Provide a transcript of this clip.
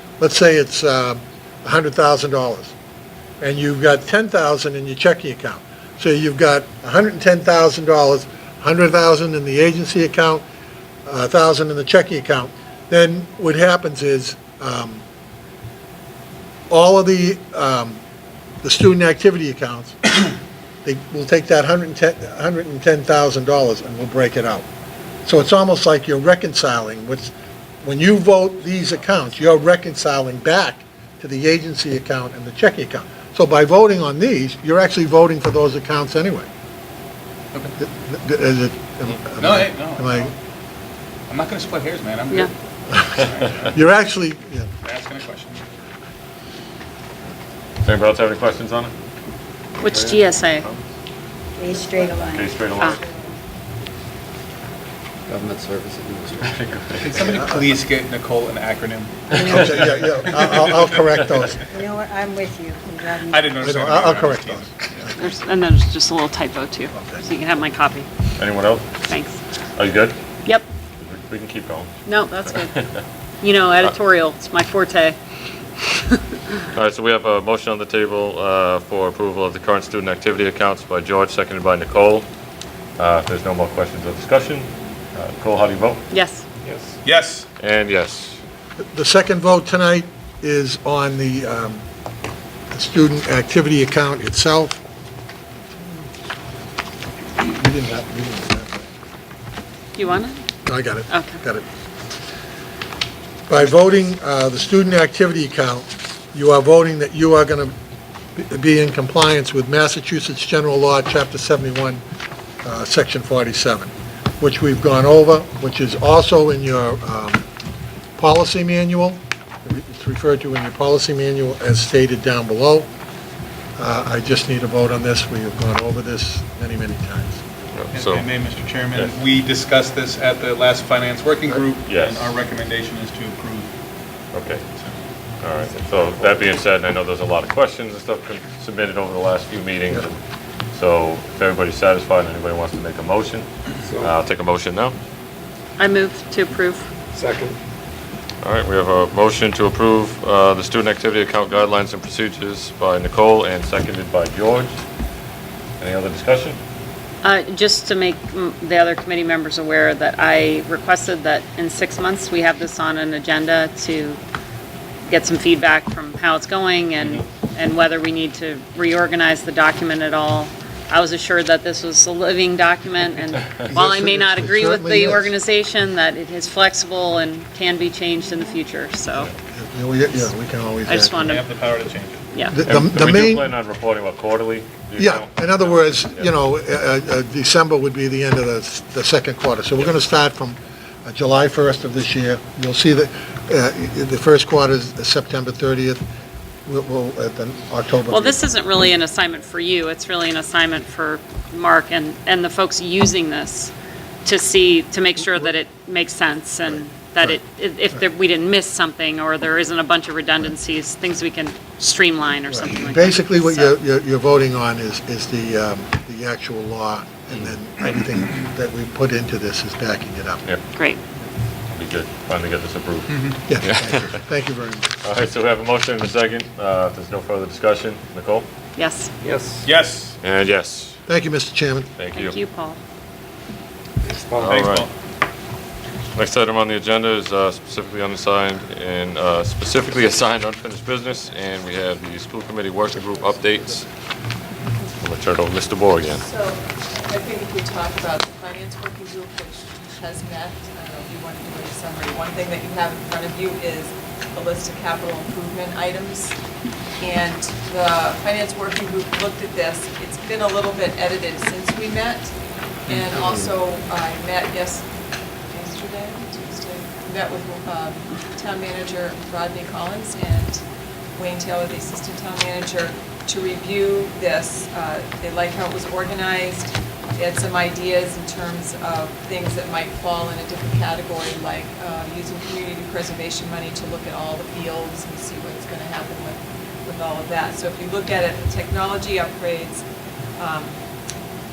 let's say it's uh, $100,000, and you've got 10,000 in your checking account. So you've got $110,000, 100,000 in the agency account, 1,000 in the checking account. Then what happens is, um, all of the, um, the student activity accounts they, we'll take that hundred and ten, hundred and ten thousand dollars and we'll break it out. So it's almost like you're reconciling what's, when you vote these accounts, you're reconciling back to the agency account and the checking account. So by voting on these, you're actually voting for those accounts anyway. Th- th- Is it? am- am No, I- hey, no, am I- no. I'm not gonna split hairs, man, I'm Yeah. good. You're actually, yeah. Asking a question. Anybody else have any questions on it? Which GSA? A straight Ah. line. Okay, straight along. Government Service Administration. Can somebody please get Nicole an acronym? Okay, yeah, yeah, I'll, I'll- I'll correct those. You know what, I'm with you. I'm glad you- I didn't I know, understand. I'll I'll correct those. There's- And there's just a little typo too, so you can have my copy. Anyone else? Thanks. Are you good? Yep, We can keep going. no, that's good. You know, editorial, it's my forte. All right, so we have a motion on the table uh, for approval of the current student activity accounts by George, seconded by Nicole. Uh, If there's no more questions or discussion, uh, Nicole, how do you vote? Yes, Yes. Yes, And yes. The second vote tonight is on the um, the student activity account itself. You didn't have, you didn't have you want it? that. I got it. Okay. Got it. By voting uh, the student activity account, you are voting that you are going to be in compliance with Massachusetts General Law, Chapter 71, uh, Section 47, which we've gone over, which is also in your um, policy manual. It's referred to in your policy manual as stated down below. Uh, I just need a vote on this. We have gone over this many, many times. if So, I may, Mr. Chairman, Yes. we discussed this at the last finance working group. Yes. And our recommendation is to approve. okay, all right. So that being said, and I know there's a lot of questions and stuff submitted over the last few meetings. So if everybody's satisfied and anybody wants to make a motion, uh, I'll take a motion now. I move to approve. Second. All right, we have a motion to approve uh, the student activity account guidelines and procedures by Nicole and seconded by George. Any other discussion? Uh, Just to make mm, the other committee members aware that I requested that in six months, we have this on an agenda to get some feedback from how it's going and, and whether we need to reorganize the document at all. I was assured that this was a living document, and while I may not agree with It certainly the is. organization, that it is flexible and can be changed in the future, so, You know, we- Yeah, we can always. I just act. wanted- We have the power to change it. yeah. The- The And the We main. do plan on reporting what quarterly? do you Yeah, know? in other words, you know, uh, uh, December would be the end of the, s- the second quarter. So we're going to start from uh, July 1st of this year. You'll see that uh, the first quarter is September 30th, we'll- we'll, uh, then October. Well, this isn't really an assignment for you, it's really an assignment for Mark and, and the folks using this to see, to make sure that it makes sense and that it, if if there- we didn't miss something or there isn't a bunch of redundancies, things we can streamline or something like that. Basically, what So- you're, you're you're voting on is, is the, um, the actual law, and then everything that we put into this is backing it up. Yeah, Great, we did finally get this approved. Yeah, thank you. Thank you very much. All right, so we have a motion and a second. Uh, If there's no further discussion, Nicole? yes. Yes. Yes, And yes, Thank you, Mr. Chairman. thank you. Thank you, Paul. Paul. All thanks, right. Paul. Next item on the agenda is uh, specifically unassigned and uh, specifically assigned unfinished business, and we have the school committee working group updates. I'm gonna turn it over to Mr. Bohr again. So I think if we talk about the finance working group, which has met, I don't know if you want to do a summary, one thing that you have in front of you is a list of capital improvement items. And the finance working group looked at this. It's been a little bit edited since we met. And also, I met yes, yesterday, Tuesday, met with um, town manager Rodney Collins and Wayne Taylor, the assistant town manager, to review this. Uh, They like how it was organized. They had some ideas in terms of things that might fall in a different category, like uh, using community preservation money to look at all the fields and see what's going to happen with, with all of that. So if you look at it, technology upgrades, um,